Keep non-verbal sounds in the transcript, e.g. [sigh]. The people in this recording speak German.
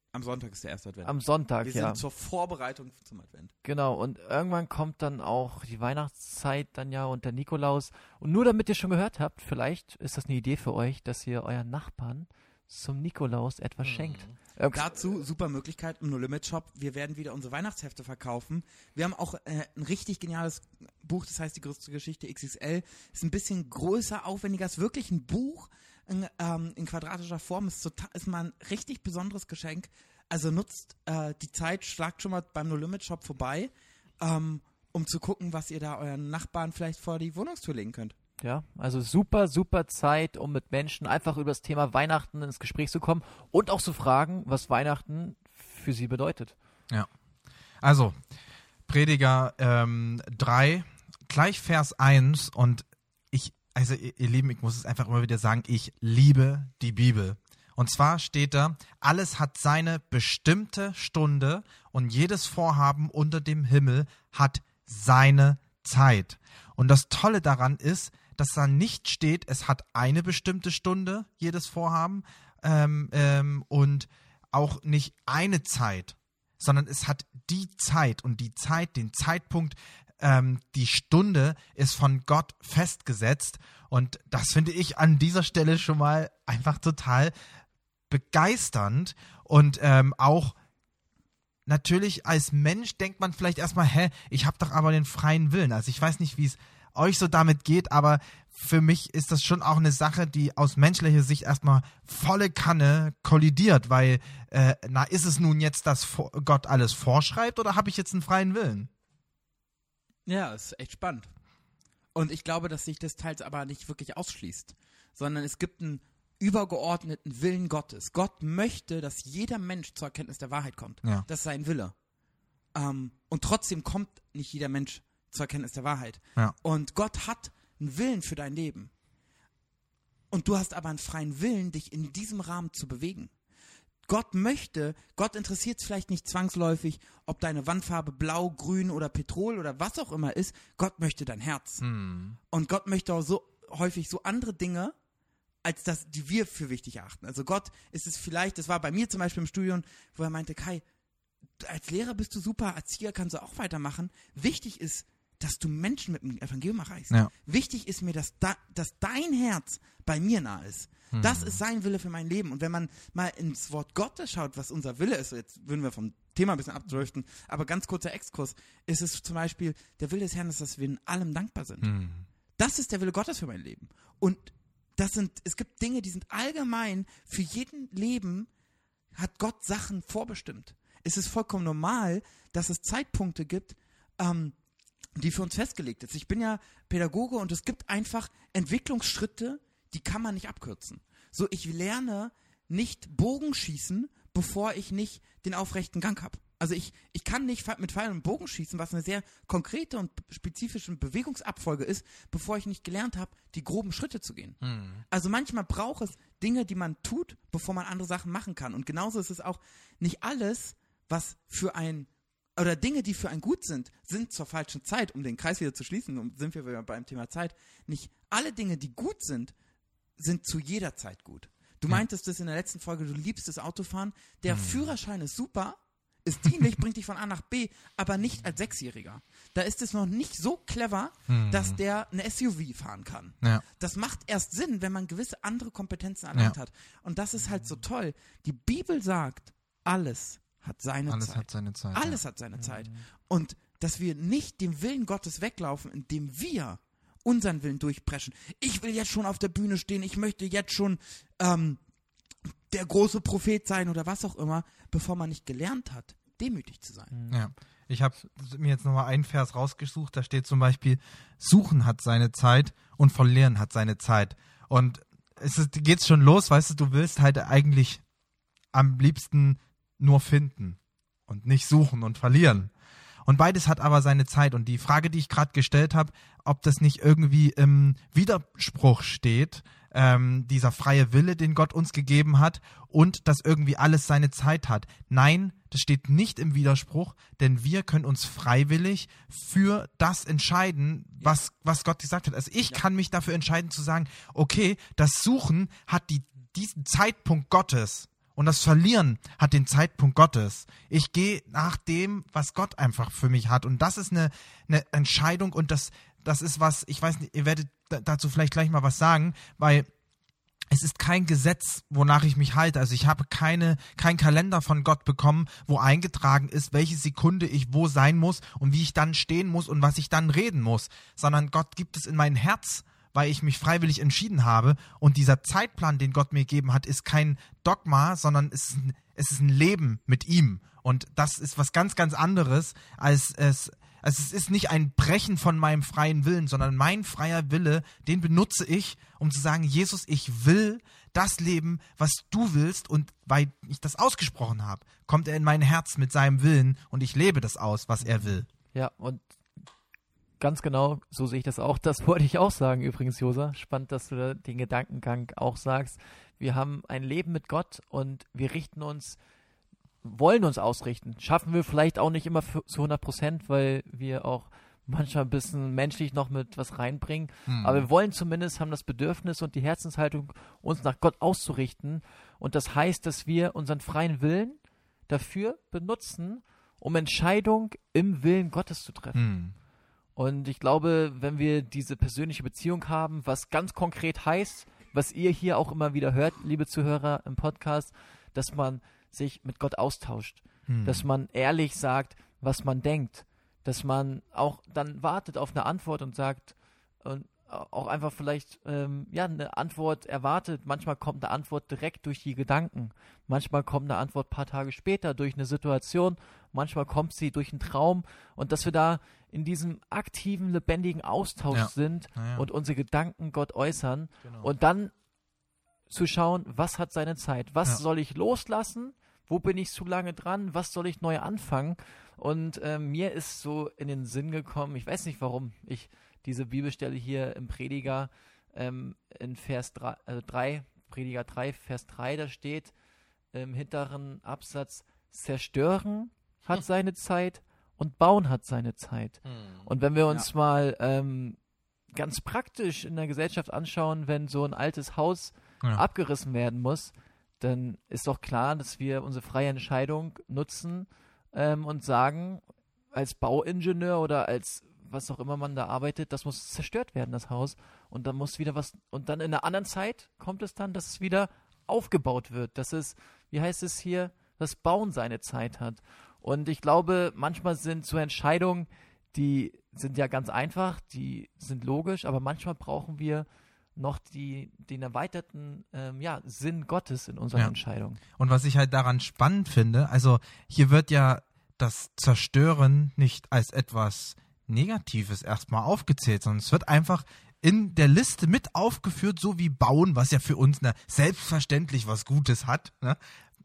am Sonntag ist der erste Advent. am Sonntag, Wir ja. sind zur Vorbereitung zum Advent. Genau, und irgendwann kommt dann auch die Weihnachtszeit dann ja und der Nikolaus. Und nur damit ihr schon gehört habt, vielleicht ist das eine Idee für euch, dass ihr euren Nachbarn zum Nikolaus etwas schenkt. Ähm, Dazu super Möglichkeit im No Limit Shop. Wir werden wieder unsere Weihnachtshefte verkaufen. Wir haben auch äh, ein richtig geniales Buch, das heißt die größte Geschichte XXL. Ist ein bisschen größer, aufwendiger, ist wirklich ein Buch in, ähm, in quadratischer Form. Ist, total, ist mal ein richtig besonderes Geschenk. Also nutzt äh, die Zeit, schlagt schon mal beim No Limit Shop vorbei, ähm, um zu gucken, was ihr da euren Nachbarn vielleicht vor die Wohnungstür legen könnt. Ja, also super, super Zeit, um mit Menschen einfach über das Thema Weihnachten ins Gespräch zu kommen und auch zu fragen, was Weihnachten für sie bedeutet. Ja. Also, Prediger ähm, 3, gleich Vers 1 und ich, also ihr Lieben, ich muss es einfach immer wieder sagen, ich liebe die Bibel. Und zwar steht da, alles hat seine bestimmte Stunde und jedes Vorhaben unter dem Himmel hat seine Zeit. Und das Tolle daran ist, dass da nicht steht, es hat eine bestimmte Stunde, jedes Vorhaben, ähm, ähm, und auch nicht eine Zeit, sondern es hat die Zeit und die Zeit, den Zeitpunkt, ähm, die Stunde ist von Gott festgesetzt und das finde ich an dieser Stelle schon mal einfach total begeisternd und ähm, auch natürlich als Mensch denkt man vielleicht erstmal, hä, ich habe doch aber den freien Willen. Also ich weiß nicht, wie es euch so damit geht, aber für mich ist das schon auch eine Sache, die aus menschlicher Sicht erstmal volle Kanne kollidiert, weil, äh, na, ist es nun jetzt, dass Gott alles vorschreibt oder habe ich jetzt einen freien Willen? Ja, ist echt spannend. Und ich glaube, dass sich das teils aber nicht wirklich ausschließt, sondern es gibt einen übergeordneten Willen Gottes. Gott möchte, dass jeder Mensch zur Erkenntnis der Wahrheit kommt. Ja. Das ist sein Wille. Ähm, und trotzdem kommt nicht jeder Mensch zur Erkenntnis der Wahrheit. Ja. Und Gott hat einen Willen für dein Leben. Und du hast aber einen freien Willen, dich in diesem Rahmen zu bewegen. Gott möchte, Gott interessiert es vielleicht nicht zwangsläufig, ob deine Wandfarbe blau, grün oder Petrol oder was auch immer ist. Gott möchte dein Herz. Hm. Und Gott möchte auch so häufig so andere Dinge, als das, die wir für wichtig erachten. Also Gott ist es vielleicht, das war bei mir zum Beispiel im Studium, wo er meinte, Kai, als Lehrer bist du super, als Erzieher kannst du auch weitermachen. Wichtig ist, dass du Menschen mit dem Evangelium erreichst. Ja. Wichtig ist mir, dass, da, dass dein Herz bei mir nah ist. Das ist sein Wille für mein Leben. Und wenn man mal ins Wort Gottes schaut, was unser Wille ist, jetzt würden wir vom Thema ein bisschen abdriften, aber ganz kurzer Exkurs, ist es zum Beispiel, der Wille des Herrn ist, dass wir in allem dankbar sind. Hm. Das ist der Wille Gottes für mein Leben. Und das sind, es gibt Dinge, die sind allgemein für jeden Leben hat Gott Sachen vorbestimmt. Es ist vollkommen normal, dass es Zeitpunkte gibt, ähm, die für uns festgelegt sind. Ich bin ja Pädagoge und es gibt einfach Entwicklungsschritte, die kann man nicht abkürzen. So, ich lerne nicht Bogenschießen, bevor ich nicht den aufrechten Gang habe. Also ich, ich kann nicht mit Pfeil und Bogen schießen, was eine sehr konkrete und spezifische Bewegungsabfolge ist, bevor ich nicht gelernt habe, die groben Schritte zu gehen. Also manchmal braucht es Dinge, die man tut, bevor man andere Sachen machen kann. Und genauso ist es auch nicht alles, was für ein oder Dinge, die für ein gut sind, sind zur falschen Zeit, um den Kreis wieder zu schließen, um, sind wir wieder beim Thema Zeit. Nicht alle Dinge, die gut sind, sind zu jeder Zeit gut. Du meintest das in der letzten Folge, du liebst das Autofahren. Der Führerschein ist super, ist dienlich, bringt dich von A nach B, aber nicht als Sechsjähriger. Da ist es noch nicht so clever, dass der eine SUV fahren kann. Ja. Das macht erst Sinn, wenn man gewisse andere Kompetenzen erlernt Ja. hat. Und das ist halt so toll. Die Bibel sagt, alles hat seine Alles Zeit. hat seine Zeit. Alles hat seine Zeit. Und dass wir nicht dem Willen Gottes weglaufen, indem wir unseren Willen durchpreschen. Ich will jetzt schon auf der Bühne stehen, ich möchte jetzt schon ähm, der große Prophet sein oder was auch immer, bevor man nicht gelernt hat, demütig zu sein. Ja. Ich habe mir jetzt nochmal einen Vers rausgesucht, da steht zum Beispiel, Suchen hat seine Zeit und Verlieren hat seine Zeit. Und es ist, geht's schon los, weißt du, du willst halt eigentlich am liebsten nur finden und nicht suchen und verlieren. Und beides hat aber seine Zeit. Und die Frage, die ich gerade gestellt habe, ob das nicht irgendwie im Widerspruch steht, ähm, dieser freie Wille, den Gott uns gegeben hat, und dass irgendwie alles seine Zeit hat. Nein, das steht nicht im Widerspruch, denn wir können uns freiwillig für das entscheiden, was, was Gott gesagt hat. Also ich kann mich dafür entscheiden zu sagen, okay, das Suchen hat die, diesen Zeitpunkt Gottes. Und das Verlieren hat den Zeitpunkt Gottes. Ich gehe nach dem, was Gott einfach für mich hat. Und das ist eine, eine Entscheidung und das, das ist was, ich weiß nicht, ihr werdet da- dazu vielleicht gleich mal was sagen, weil es ist kein Gesetz, wonach ich mich halte. Also ich habe keine, kein Kalender von Gott bekommen, wo eingetragen ist, welche Sekunde ich wo sein muss und wie ich dann stehen muss und was ich dann reden muss, sondern Gott gibt es in mein Herz, weil ich mich freiwillig entschieden habe. Und dieser Zeitplan, den Gott mir gegeben hat, ist kein Dogma, sondern es ist ein, es ist ein Leben mit ihm. Und das ist was ganz, ganz anderes, als es, also es ist nicht ein Brechen von meinem freien Willen, sondern mein freier Wille, den benutze ich, um zu sagen, Jesus, ich will das leben, was du willst. Und weil ich das ausgesprochen habe, kommt er in mein Herz mit seinem Willen und ich lebe das aus, was er will. Ja, und ganz genau, so sehe ich das auch. Das [laughs] wollte ich auch sagen übrigens, Josa. Spannend, dass du da den Gedankengang auch sagst. Wir haben ein Leben mit Gott und wir richten uns, wollen uns ausrichten. Schaffen wir vielleicht auch nicht immer für, zu 100 Prozent, weil wir auch manchmal ein bisschen menschlich noch mit was reinbringen. Aber wir wollen zumindest, haben das Bedürfnis und die Herzenshaltung, uns nach Gott auszurichten. Und das heißt, dass wir unseren freien Willen dafür benutzen, um Entscheidung im Willen Gottes zu treffen. Hm. Und ich glaube, wenn wir diese persönliche Beziehung haben, was ganz konkret heißt, was ihr hier auch immer wieder hört, liebe Zuhörer im Podcast, dass man sich mit Gott austauscht, Hm. dass man ehrlich sagt, was man denkt, dass man auch dann wartet auf eine Antwort und sagt und auch einfach vielleicht ähm, ja eine Antwort erwartet. Manchmal kommt eine Antwort direkt durch die Gedanken, manchmal kommt eine Antwort paar Tage später durch eine Situation, manchmal kommt sie durch einen Traum und dass wir da in diesem aktiven, lebendigen Austausch Ja. sind Ja, ja. und unsere Gedanken Gott äußern Genau. und dann zu schauen, was hat seine Zeit, was soll ich loslassen, wo bin ich zu lange dran, was soll ich neu anfangen? Und äh, mir ist so in den Sinn gekommen, ich weiß nicht warum, ich diese Bibelstelle hier im Prediger ähm, in Vers 3, äh, 3, Prediger 3, Vers 3, da steht im hinteren Absatz, zerstören hat Hm. seine Zeit und bauen hat seine Zeit. Und wenn wir uns mal ähm, ganz praktisch in der Gesellschaft anschauen, wenn so ein altes Haus Ja. abgerissen werden muss, dann ist doch klar, dass wir unsere freie Entscheidung nutzen ähm, und sagen, als Bauingenieur oder als was auch immer man da arbeitet, das muss zerstört werden, das Haus. Und dann muss wieder was, und dann in einer anderen Zeit kommt es dann, dass es wieder aufgebaut wird, dass es, wie heißt es hier, das Bauen seine Zeit hat. Und ich glaube, manchmal sind so Entscheidungen, die sind ja ganz einfach, die sind logisch, aber manchmal brauchen wir noch die, den erweiterten ähm, ja, Sinn Gottes in unseren Ja. Entscheidungen. Und was ich halt daran spannend finde, also hier wird ja das Zerstören nicht als etwas Negatives erstmal aufgezählt, sondern es wird einfach in der Liste mit aufgeführt, so wie Bauen, was ja für uns ne, selbstverständlich was Gutes hat, ne,